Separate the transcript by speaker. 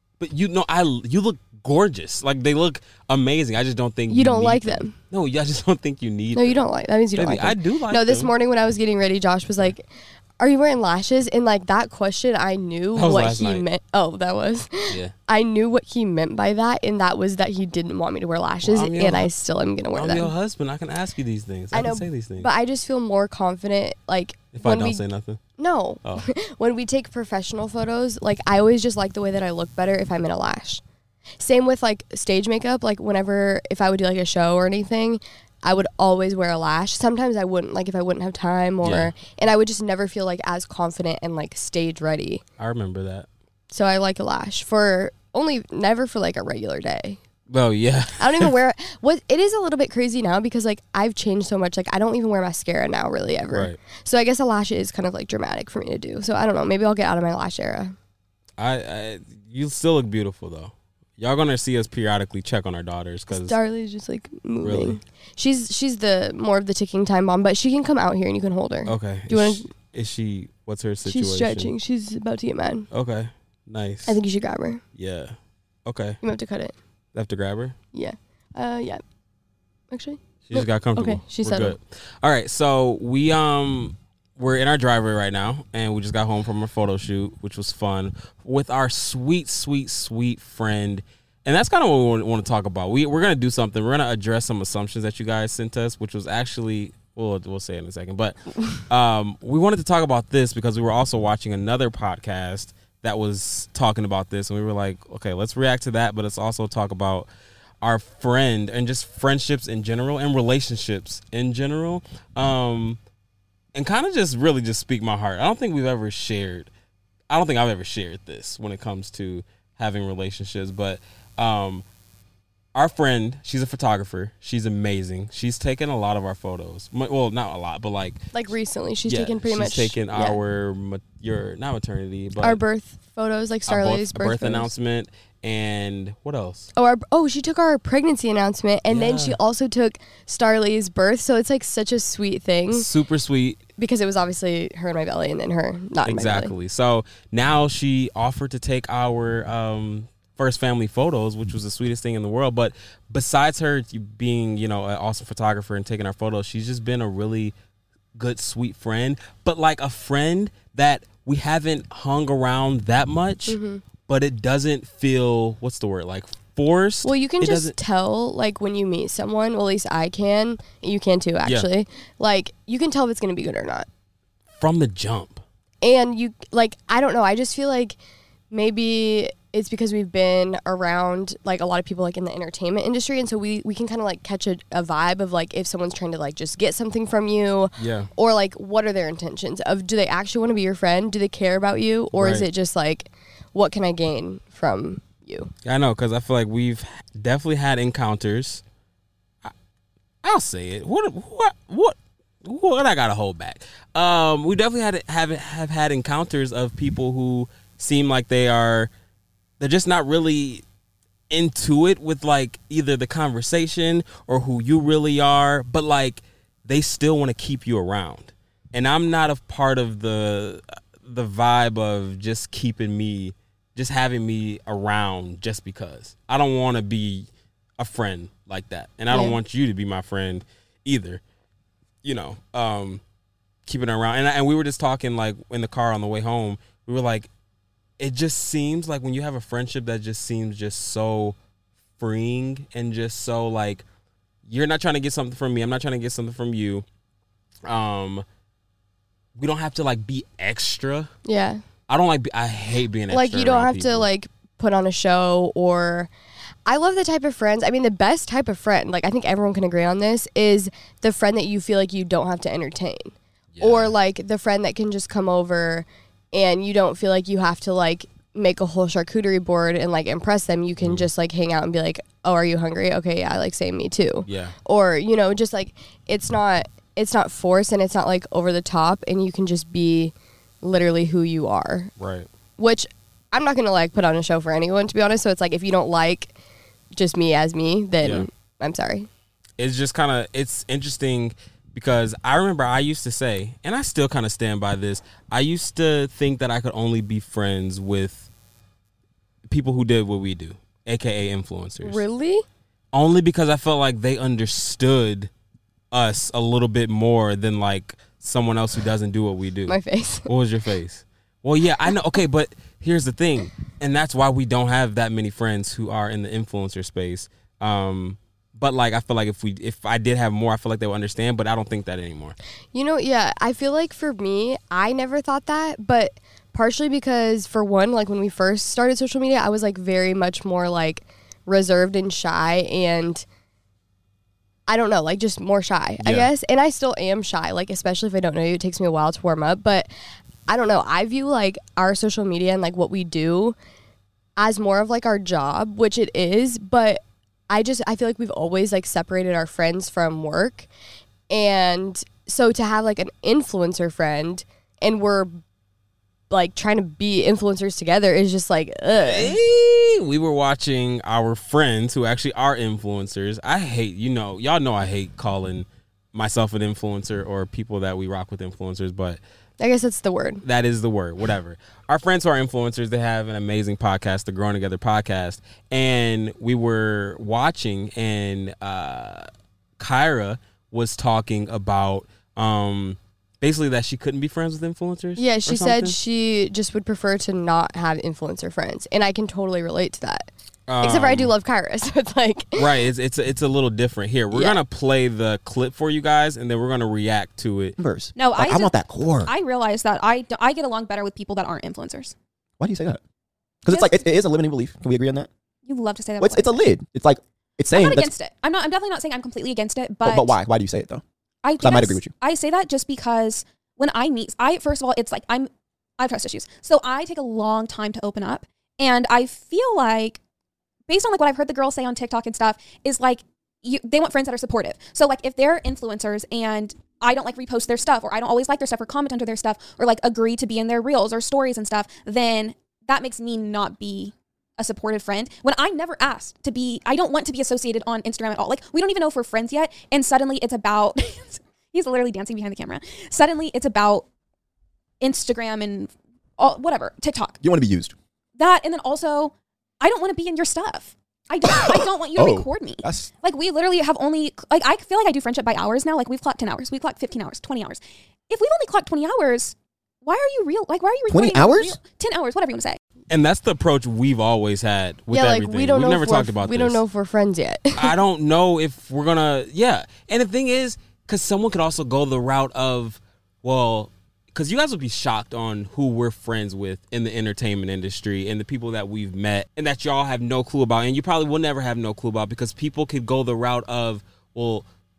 Speaker 1: But you know, I you look gorgeous. Like they look amazing. I just don't think
Speaker 2: You don't
Speaker 1: need
Speaker 2: like them.
Speaker 1: No, I just don't think you need.
Speaker 2: No, you
Speaker 1: them.
Speaker 2: don't like. That means you don't
Speaker 1: Baby,
Speaker 2: like. them.
Speaker 1: I do like
Speaker 2: No, this
Speaker 1: them.
Speaker 2: morning when I was getting ready, Josh was like, "Are you wearing lashes?" And like that question, I knew
Speaker 1: That was
Speaker 2: what
Speaker 1: last
Speaker 2: he
Speaker 1: night.
Speaker 2: meant. Oh, that was.
Speaker 1: Yeah.
Speaker 2: I knew what he meant by that, and that was that he didn't want me to wear lashes,
Speaker 1: Well, I'm your-
Speaker 2: and I still am gonna wear
Speaker 1: I'm
Speaker 2: them.
Speaker 1: your husband. I can ask you these things. I,
Speaker 2: I know,
Speaker 1: can say these things.
Speaker 2: but I just feel more confident, like
Speaker 1: if I
Speaker 2: when
Speaker 1: don't
Speaker 2: we
Speaker 1: say nothing.
Speaker 2: no,
Speaker 1: Oh.
Speaker 2: when we take professional photos, like I always just like the way that I look better if I'm in a lash. Same with like stage makeup. Like whenever if I would do like a show or anything, I would always wear a lash. Sometimes I wouldn't, like if I wouldn't have time or
Speaker 1: Yeah.
Speaker 2: and I would just never feel like as confident and like stage ready.
Speaker 1: I remember that.
Speaker 2: So I like a lash for only never for like a regular day.
Speaker 1: Oh yeah.
Speaker 2: I don't even wear what it is a little bit crazy now because like I've changed so much. Like I don't even wear mascara now really ever.
Speaker 1: Right.
Speaker 2: So I guess a lash is kind of like dramatic for me to do. So I don't know. Maybe I'll get out of my lash era.
Speaker 1: I, I you still look beautiful though. Y'all gonna see us periodically check on our daughters because
Speaker 2: Starly's just like moving.
Speaker 1: Really?
Speaker 2: She's she's the more of the ticking time bomb, but she can come out here and you can hold her.
Speaker 1: okay.
Speaker 2: Do you
Speaker 1: is, she, is she? What's her Oh, situation?
Speaker 2: She's stretching. She's about to get mad.
Speaker 1: Okay. Nice.
Speaker 2: I think you should grab her. You
Speaker 1: yeah. Okay.
Speaker 2: might have to cut it.
Speaker 1: Have to grab her.
Speaker 2: Yeah. Uh yeah. Actually.
Speaker 1: She just got comfortable.
Speaker 2: Okay, she
Speaker 1: We're
Speaker 2: settled.
Speaker 1: good. All right, so we um we're in our driveway right now, and we just got home from a photo shoot, which was fun with our sweet, sweet, sweet friend. And that's kind of what we want to talk about. We we're gonna do something. We're gonna address some assumptions that you guys sent us, which was actually we'll we'll say it in a second. But um, we wanted to talk about this because we were also watching another podcast that was talking about this, and we were like, okay, let's react to that, but let's also talk about our friend and just friendships in general and relationships in general um and kind of just really just speak my heart i don't think we've ever shared i don't think i've ever shared this when it comes to having relationships but um our friend she's a photographer she's amazing she's taken a lot of our photos Mu- well not a lot but like
Speaker 2: Like recently. She's
Speaker 1: yeah,
Speaker 2: taken pretty
Speaker 1: she's
Speaker 2: much
Speaker 1: taken
Speaker 2: yeah.
Speaker 1: our ma- your not maternity but
Speaker 2: our birth photos, like
Speaker 1: our
Speaker 2: Starly's
Speaker 1: birth, birth
Speaker 2: photos.
Speaker 1: announcement and what else
Speaker 2: Oh, our, oh, she took our pregnancy announcement, and then she
Speaker 1: Yeah.
Speaker 2: also took Starly's birth. So it's like such a sweet thing
Speaker 1: super sweet
Speaker 2: because it was obviously her in my belly, and then her not in my belly.
Speaker 1: exactly so now she offered to take our um first family photos which was the sweetest thing in the world but besides her being you know an awesome photographer and taking our photos she's just been a really good sweet friend but like a friend that we haven't hung around that much
Speaker 2: Mm-hmm.
Speaker 1: but it doesn't feel what's the word like forced
Speaker 2: Well, you can
Speaker 1: It
Speaker 2: just
Speaker 1: doesn't-
Speaker 2: tell like when you meet someone. Well, at least I can. You can too, actually. Like you can tell if it's gonna be good or not.
Speaker 1: from the jump
Speaker 2: and you like i don't know i just feel like maybe it's because we've been around like a lot of people like in the entertainment industry and so we we can kind of like catch a, a vibe of like if someone's trying to like just get something from you
Speaker 1: Yeah.
Speaker 2: or like what are their intentions of do they actually want to be your friend do they care about you or is
Speaker 1: Right.
Speaker 2: it just like what can i gain from you
Speaker 1: I know, because I feel like we've definitely had encounters. I, I'll say it. What? What? What? What? I gotta hold back. Um, we definitely had have have had encounters of people who seem like they are, they're just not really into it with like either the conversation or who you really are, but like they still want to keep you around. And I'm not a part of the the vibe of just keeping me just having me around just because. I don't want to be a friend like that. And I don't
Speaker 2: Yeah.
Speaker 1: want you to be my friend either. You know, um keeping her around. And and we were just talking like in the car on the way home. We were like it just seems like when you have a friendship that just seems just so freeing and just so like you're not trying to get something from me i'm not trying to get something from you um we don't have to like be extra
Speaker 2: yeah
Speaker 1: i don't like be, i hate being extra
Speaker 2: like you don't
Speaker 1: around
Speaker 2: have to
Speaker 1: people.
Speaker 2: like put on a show or I love the type of friends. I mean, the best type of friend, like I think everyone can agree on this, is the friend that you feel like you don't have to entertain. Or like the friend that can just come over and you don't feel like you have to like make a whole charcuterie board and like impress them. You
Speaker 1: Mm-hmm.
Speaker 2: can just like hang out and be like, "Oh, are you hungry? Okay, yeah, like say me too."
Speaker 1: yeah
Speaker 2: Or, you know, just like it's not it's not forced and it's not like over the top and you can just be literally who you are
Speaker 1: right
Speaker 2: which I'm not gonna like put on a show for anyone to be honest. So it's like if you don't like just me as me, then
Speaker 1: Yeah.
Speaker 2: I'm sorry.
Speaker 1: it's just kind of it's interesting because I remember I used to say, and I still kind of stand by this. I used to think that I could only be friends with people who did what we do, aka influencers,
Speaker 2: Really?
Speaker 1: only because I felt like they understood us a little bit more than like someone else who doesn't do what we do.
Speaker 2: My face.
Speaker 1: What was your face? Well, yeah, I know. Okay, but here's the thing, and that's why we don't have that many friends who are in the influencer space. Um, but like, I feel like if we, if I did have more, I feel like they would understand. But I don't think that anymore.
Speaker 2: You know, yeah, I feel like for me, I never thought that, but partially because for one, like when we first started social media, I was like very much more like reserved and shy and I don't know, like just more shy, I
Speaker 1: Yeah.
Speaker 2: guess. And I still am shy, like especially if I don't know you, it takes me a while to warm up, but I don't know. I view like our social media and like what we do as more of like our job, which it is, but I just I feel like we've always like separated our friends from work, and so to have like an influencer friend and we're like trying to be influencers together is just like ugh.
Speaker 1: Hey, we were watching our friends who actually are influencers. I hate, you know, y'all know I hate calling myself an influencer or people that we rock with influencers, but
Speaker 2: I guess that's the word.
Speaker 1: that is the word, whatever. Our friends who are influencers, they have an amazing podcast, the Growing Together podcast. And we were watching, and uh, Kyra was talking about um, basically that she couldn't be friends with influencers.
Speaker 2: Yeah,
Speaker 1: or
Speaker 2: she
Speaker 1: something.
Speaker 2: said she just would prefer to not have influencer friends, and I can totally relate to that. Except for I do love Kyra, so it's like
Speaker 1: Um, right it's it's it's a little different here we're
Speaker 2: Yeah.
Speaker 1: gonna play the clip for you guys and then we're gonna react to it
Speaker 3: Numbers.
Speaker 4: No,
Speaker 3: Like,
Speaker 4: I
Speaker 3: I want
Speaker 4: just-
Speaker 3: that core.
Speaker 4: I realize that I, d- I get along better with people that aren't influencers.
Speaker 3: Why do you say that? Because it's like
Speaker 4: Just-
Speaker 3: it, it is a limiting belief. Can we agree on that?
Speaker 4: You love to say that.
Speaker 3: Well, it's,
Speaker 4: about
Speaker 3: it's a lid. It's like it's
Speaker 4: I'm
Speaker 3: saying
Speaker 4: not
Speaker 3: that's-
Speaker 4: against it. I'm not. I'm definitely not saying I'm completely against it,
Speaker 3: but,
Speaker 4: but
Speaker 3: but why? Why do you say it though? I
Speaker 4: I, think
Speaker 3: might
Speaker 4: s-
Speaker 3: agree with you.
Speaker 4: I say that just because when I meet, I first of all, it's like I'm, I have trust issues, so I take a long time to open up, and I feel like, based on like what I've heard the girls say on TikTok and stuff, is like you they want friends that are supportive. So like if they're influencers and I don't like repost their stuff, or I don't always like their stuff, or comment under their stuff, or like agree to be in their reels or stories and stuff, then that makes me not be a supportive friend when I never asked to be I don't want to be associated on Instagram at all. Like we don't even know if we're friends yet and suddenly it's about he's literally dancing behind the camera. Suddenly it's about Instagram and all whatever, TikTok.
Speaker 3: You want to be used.
Speaker 4: That and then also I don't want to be in your stuff. I don't I don't want you to
Speaker 3: Oh,
Speaker 4: record me.
Speaker 3: That's
Speaker 4: Like we literally have only like I feel like I do friendship by hours now. Like we've clocked 10 hours, we've clocked 15 hours, 20 hours. If we've only clocked 20 hours, why are you real? Like why are you
Speaker 3: 20
Speaker 4: recording
Speaker 3: hours?
Speaker 4: real- 10 hours, whatever you want to say.
Speaker 1: and that's the approach we've always had with
Speaker 2: yeah, like
Speaker 1: everything
Speaker 2: we don't
Speaker 1: have
Speaker 2: know.
Speaker 1: never
Speaker 2: if we're-
Speaker 1: talked about
Speaker 2: we
Speaker 1: this.
Speaker 2: don't know if we're friends yet.
Speaker 1: I don't know if we're gonna. Yeah, and the thing is, because someone could also go the route of, well, because you guys would be shocked on who we're friends with in the entertainment industry and the people that we've met and that y'all have no clue about, and you probably will never have no clue about because people could go the route of, well,